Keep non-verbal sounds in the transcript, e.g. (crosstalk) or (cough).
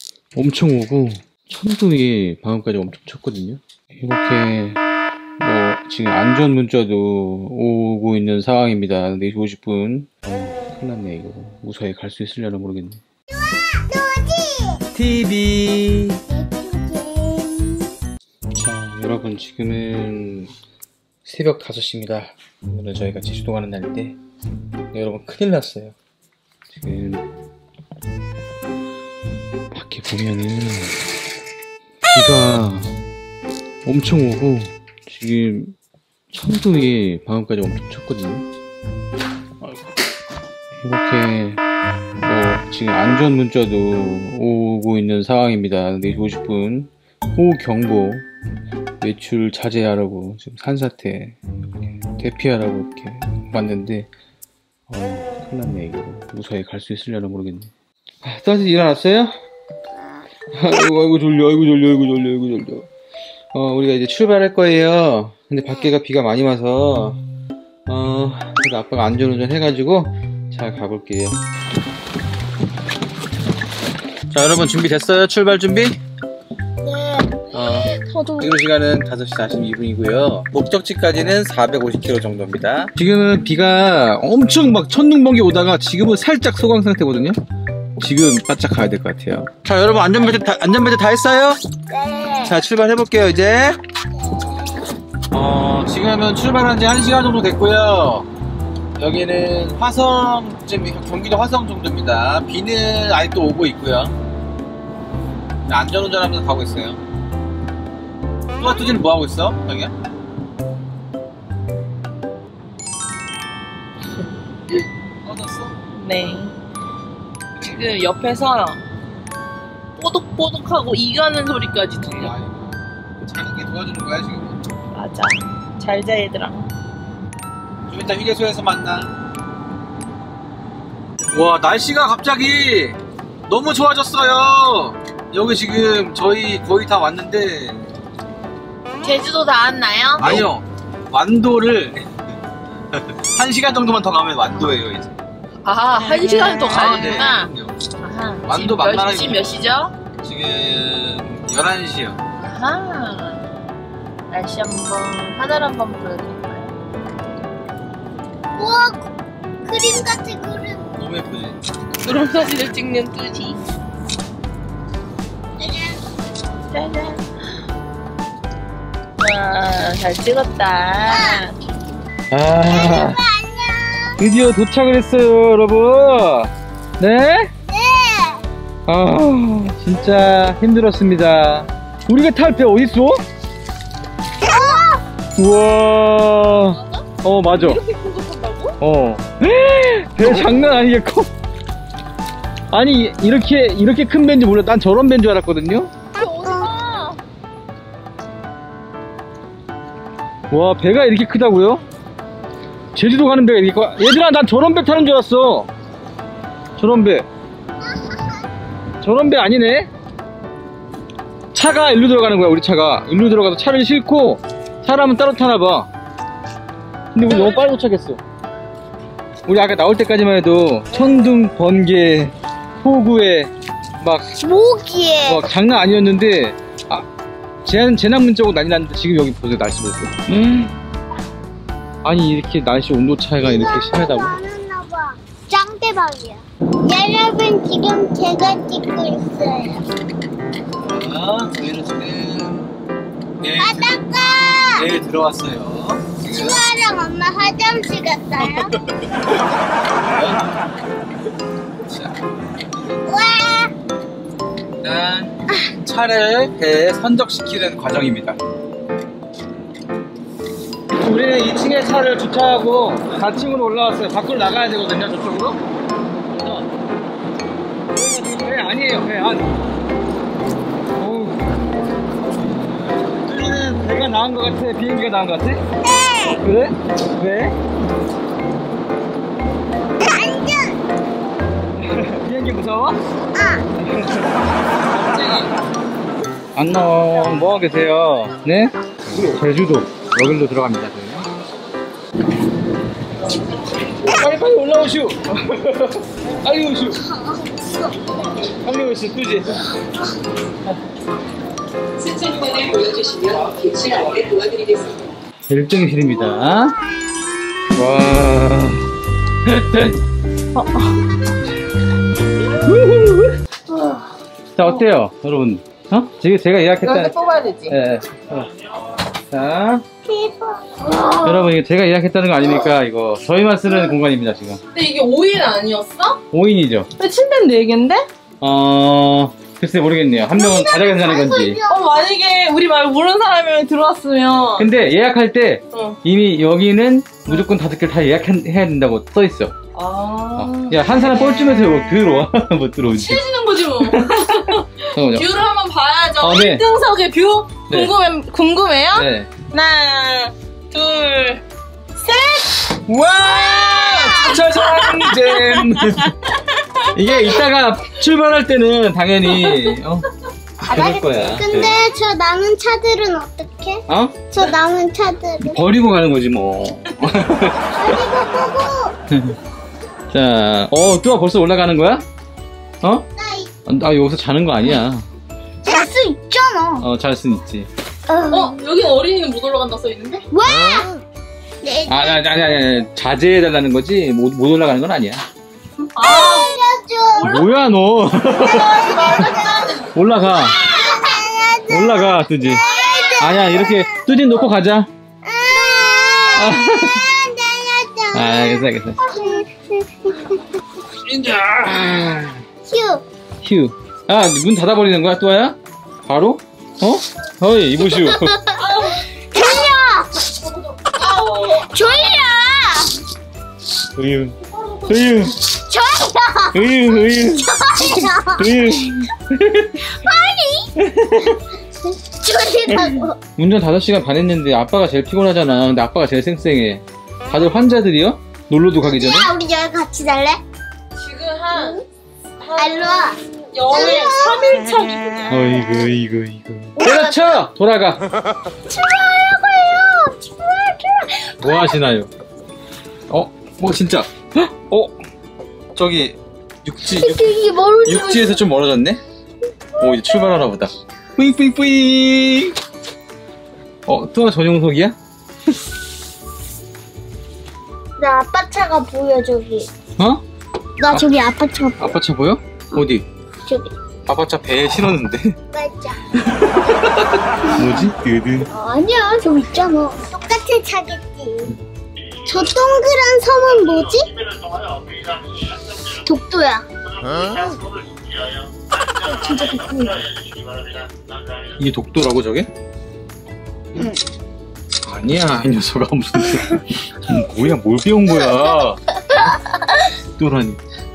엄청 오고 천둥이 방금까지 엄청 쳤거든요. 이렇게 뭐 지금 안전 문자도 오고 있는 상황입니다. 4시 50분. 어, 큰일 났네 이거. 무사히 갈 수 있으려나 모르겠네. TV 자 여러분 지금은 새벽 5시입니다. 오늘 저희가 제주도 가는 날인데 네, 여러분 큰일 났어요. 지금 보면은 비가 엄청 오고 지금 천둥이 방금까지 엄청 쳤거든요. 이렇게 뭐 지금 안전 문자도 오고 있는 상황입니다. 4시 50분 호우경보 외출 자제하라고 지금 산사태 대피하라고 이렇게 왔는데 어, 큰일 났네 이거 무사히 갈 수 있으려나 모르겠네 아, 따뜻히 일어났어요? 아이고 아이고 졸려 아이고 졸려 아이고 졸려 아이고 졸려 어 우리가 이제 출발할 거예요 근데 밖에가 비가 많이 와서 어 그래도 아빠가 안전운전 해가지고 잘 가볼게요 자 여러분 준비됐어요? 출발 준비? 네. 어 저도 지금 시간은 5시 42분이고요. 목적지까지는 450km 정도입니다. 지금은 비가 엄청 막 천둥 번개 오다가 지금은 살짝 소강 상태거든요. 지금 바짝 가야 될 것 같아요. 자, 여러분 안전벨트 다, 안전벨트 다 했어요? 네. 자, 출발해 볼게요, 이제. 어, 지금은 출발한 지 1시간 정도 됐고요. 여기는 화성, 지금 경기도 화성 정도입니다. 비는 아직도 오고 있고요. 안전운전 하면서 가고 있어요. 뚜아뚜지는 뭐 하고 있어? 자기야? 꺼졌어? 네. 지금 옆에서 뽀독뽀독하고 이 가는 소리까지 들려. 자는 게 도와주는 거야, 지금. 맞아. 잘자 얘들아. 좀 이따 휴게소에서 만나. 와, 날씨가 갑자기 너무 좋아졌어요. 여기 지금 저희 거의 다 왔는데, 제주도 다 왔나요? 아니요. 완도를 (laughs) 한 시간 정도만 더 가면 완도예요, 이제. 아, 한 시간 더 아, 네. 가는구나. 그럼요. 아하. 완도 만만하게 지금 몇 시죠? 지금 11시요. 아하. 날씨 한번, 하늘 한번 보여드릴까요? 우와 그림 같은 그림 너무 예쁘지? 그런 사진을 찍는 뚜지. 짜잔. 와, 잘 찍었다. 아, 드디어 도착을 했어요, 여러분. 네? 네 아, 진짜 힘들었습니다. 우리가 탈 배 어딨어? 우와. 어, 맞아. 이렇게 큰거 탄다고? 어. (gasps) 배 장난 아니게 커. 아니, 이렇게, 이렇게 큰 배인지 몰라. 난 저런 배인 줄 알았거든요? 와, 배가 이렇게 크다고요? 제주도 가는 배가 이렇게 커. 얘들아, 난 저런 배 타는 줄 알았어. 저런 배. 저런 배 아니네? 차가 일로 들어가는 거야, 우리 차가. 일로 들어가서 차를 싣고, 사람은 따로 타나봐. 근데 우리 너무 빨리 도착했어. 우리 아까 나올 때까지만 해도 천둥, 번개, 폭우에 막, 모기에 막 장난 아니었는데, 아, 재난, 재난 문자 오고 난리 났는데 지금 여기 보세요, 날씨 보세요. 음. 아니, 이렇게 날씨 온도 차이가 이렇게 심하다고? 짱대박이야 여러분 지금 제가 찍고 있어요 아, 저희는 지금 네, 바닷가 네 들어왔어요. 수아랑 엄마 화장실 갔어요 자, 와 일단 차를 배에 선적시키는 과정입니다. 우리는 2층에 차를 주차하고 4층으로 올라왔어요. 밖으로 나가야 되거든요, 저쪽으로. 아니에요, 배 안. 어우. 뚫리는 배가 나은 것 같아? 비행기가 나은 것 같아? 네 그래? 왜? 완전 비행기 무서워? 아 안녕, 뭐 하고 계세요? 네? 제주도. 여기로 들어갑니다. 빨리 빨리 올라오시오. (laughs) 빨리 오시오. 한명씩 뚜지. 승천권을 보여주시면 개최하에 도와드리겠습니다. 1등실입니다. 와. (laughs) 자, 어때요, 여러분? 어? 지금 제가 예약했다. 뽑아야 되지. 예. 어. 자. 여러분, 이거 제가 예약했다는 거 아니니까, 이거 저희만 쓰는 공간입니다, 지금. 근데 이게 5인 아니었어? 5인이죠. 근데 침대는 4개인데? 어, 글쎄 모르겠네요. 한 명은 가져가 자는 건지. 어, 만약에 우리 말 모르는 사람이 들어왔으면. 근데 예약할 때 어. 이미 여기는 무조건 다섯 개 다 예약해야 된다고 써 있어. 아. 야, 한 사람 뻘쭘해서 뭐 들어와. (laughs) 못 들어오지. 친해지는 거지 뭐. (laughs) 뷰를 한번 봐야죠. 어, 네. 1등석의 뷰? 네. 궁금해, 궁금해요? 네. 하나, 둘, 셋! 와! 차차장잼! (laughs) 이게 이따가 출발할 때는 당연히, 어, 그럴 거야. 근데 네. 저 남은 차들은 어떻게? 어? 저 남은 차들은? 버리고 가는 거지, 뭐. (laughs) 자, 어, 뚜아 벌써 올라가는 거야? 어? 나 아, 여기서 자는 거 아니야. 잘 수 있잖아. 어, 잘순 있지. 어, 여긴 어린이는 못 올라간다 써있는데? 와! 내 아, 아니, 아니, 아니, 아니. 자제해달라는 거지. 못, 못 올라가는 건 아니야. 아, 살려줘. 뭐야, 너. (laughs) 올라가. 올라가, 뚜지. 아니야, 이렇게 뚜지 놓고 가자. 살려줘. 아, 알겠어, 알겠어. 휴. 휴. 아, 문 닫아버리는 거야, 뚜아야? 바로? 어? 어이, 이보시오. 졸려. 졸려. 으유. 으유. 졸려. 으유, 으유. 졸려. 으유. 졸리다고. 운전 5시간 반 했는데 아빠가 제일 피곤하잖아. 근데 아빠가 제일 쌩쌩해. 다들 환자들이요? 놀러도 가기 전에? 야, 우리 여기 같이 잘래? 지금 한, 아, 일로 와. 연애 3일차 기분이야. 어이구, 이구, 이구. 그렇죠! 돌아가. 출발하려고요. 출발, 뭐 하시나요? 어? 뭐 진짜? 헉? 어? 저기 육지 육, 이게 뭘 육지에서 좀 멀어졌네? 오 이제 출발하나 보다 뿌잉 뿌잉 뿌잉 어? 또 전용석이야? 나 아빠 차가 보여, 저기. 어? 나 저기 아빠 차가 보여. 아빠 차 보여? 어디? 저기. 차 배에 실었는데 맞아. (laughs) 뭐지? 드드 아니야, 저기 있잖아. 똑같은 차겠지. 저 동그란 섬은 뭐지? 독도야. 진짜 독도야. 이게 독도라고 저게? 응. 아니야 이 녀석아 무슨 음, 뭐야 뭘 배운 거야 (laughs) 독도라니 와